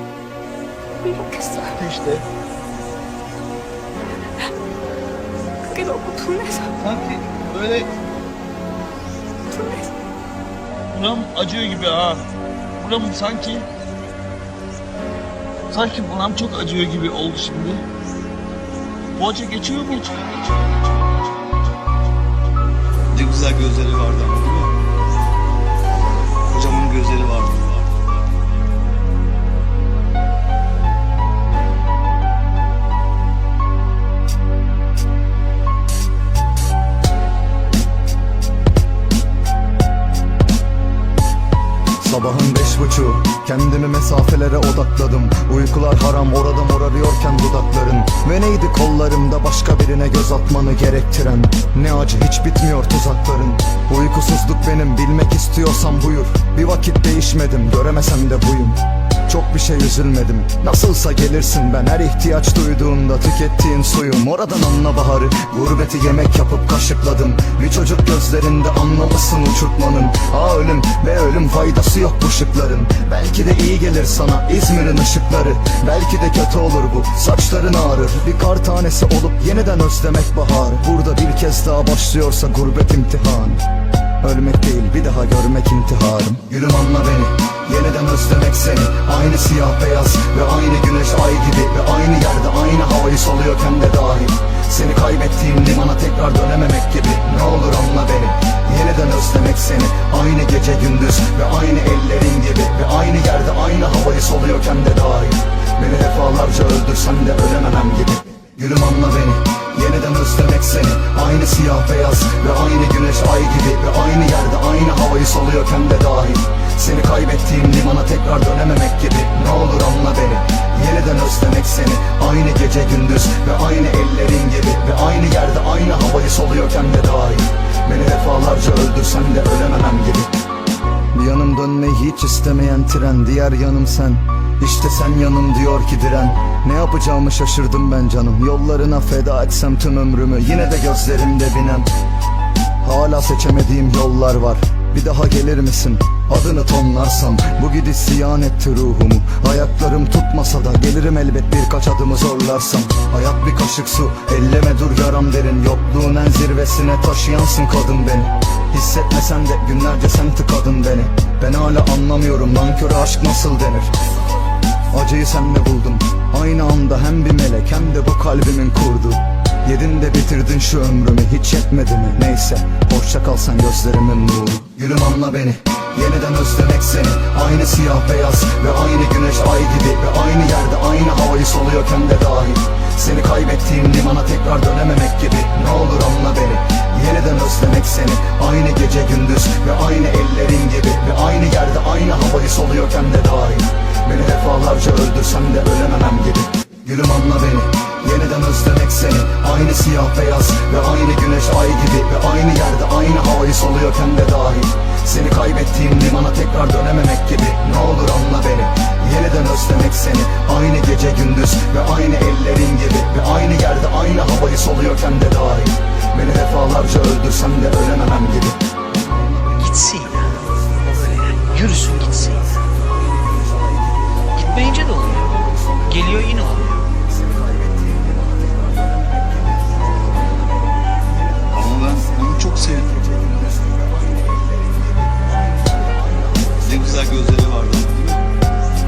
Kızlar. İşte. Kızlar tutulmaz. Sanki böyle... Tutulmaz. Buram acıyor gibi ha. Buram sanki... Sanki buram çok acıyor gibi oldu şimdi. Boğaça geçiyor mu? Geçiyor, geçiyor, geçiyor. Ne güzel gözleri vardı ama. Sabahın beş buçuğu. Kendimi mesafelere odakladım. Uykular haram orada morarıyorken dudakların. Ve neydi kollarımda başka birine göz atmanı gerektiren? Ne acı hiç bitmiyor tuzakların. Uykusuzluk benim bilmek istiyorsan buyur. Bir vakit değişmedim göremesem de buyum çok bir şey üzülmedim. Nasılsa gelirsin ben her ihtiyaç duyduğunda Tükettiğin suyum. Oradan anla baharı Gurbeti yemek yapıp kaşıkladım. Bir çocuk gözlerinde anlamasın uçurtmanın. A ölüm ve ölüm faydası yok bu şıkların. Belki de iyi gelir sana İzmir'in ışıkları. Belki de kötü olur bu saçların ağrır. Bir kar tanesi olup yeniden özlemek baharı Burada bir kez daha başlıyorsa gurbet imtihanı daha görmek intiharım. Gülüm anla beni Yeniden özlemek seni. Aynı siyah beyaz ve aynı güneş ay gibi Ve aynı yerde aynı havayı soluyorken de dahil Seni kaybettiğim limana tekrar dönememek gibi. Ne olur anla beni Yeniden özlemek seni. Aynı gece gündüz ve aynı ellerin gibi Ve aynı yerde aynı havayı soluyorken de dahil Beni defalarca öldürsen de ölememem gibi. Gülüm anla beni Aynı siyah beyaz ve aynı güneş ay gibi Ve aynı yerde aynı havayı soluyorken de dahil. Seni kaybettiğim limana tekrar dönememek gibi. Ne olur anla beni Yeniden özlemek seni. Aynı gece gündüz ve aynı ellerin gibi Ve aynı yerde aynı havayı soluyorken de dahil. Beni defalarca öldürsen de ölememem gibi. Yanım dönmeyi hiç istemeyen tren Diğer yanım sen İşte sen yanım diyor ki diren. Ne yapacağımı şaşırdım ben canım. Yollarına feda etsem tüm ömrümü Yine de gözlerimde binem. Hala seçemediğim yollar var. Bir daha gelir misin? Adını tonlarsam. Bu gidiş ziyan etti ruhumu. Ayaklarım tutmasa da Gelirim elbet birkaç adımı zorlarsam. Hayat bir kaşık su. Elleme dur yaram derin. Yokluğun en zirvesine taşıyansın kadın beni. Hissetmesen de günlerce sen tıkadın beni. Ben hala anlamıyorum. Nanköre aşk nasıl denir Acıyı senle buldum Aynı anda hem bir melek hem de bu kalbimin kurdu. Yedin de bitirdin şu ömrümü hiç yetmedi mi? Neyse hoşça kalsan gözlerimin nuru. Gülüm anla beni Yeniden özlemek seni. Aynı siyah beyaz ve aynı güneş ay gibi. Ve aynı yerde aynı havayı soluyorken de dahil. Seni kaybettiğim limana tekrar dönememek gibi. Ne olur anla beni Yeniden özlemek seni. Aynı gece gündüz ve aynı ellerin gibi. Ve aynı yerde aynı havayı soluyorken de dahil beyaz ve aynı güneş ay gibi Ve aynı yerde aynı havayı soluyorken de dahil Seni kaybettiğim limana tekrar dönememek gibi. Ne olur anla beni Yeniden özlemek seni. Aynı gece gündüz ve aynı ellerin gibi Ve aynı yerde aynı havayı soluyorken de dahil Beni defalarca öldürsen de ölememem gibi. Gitsin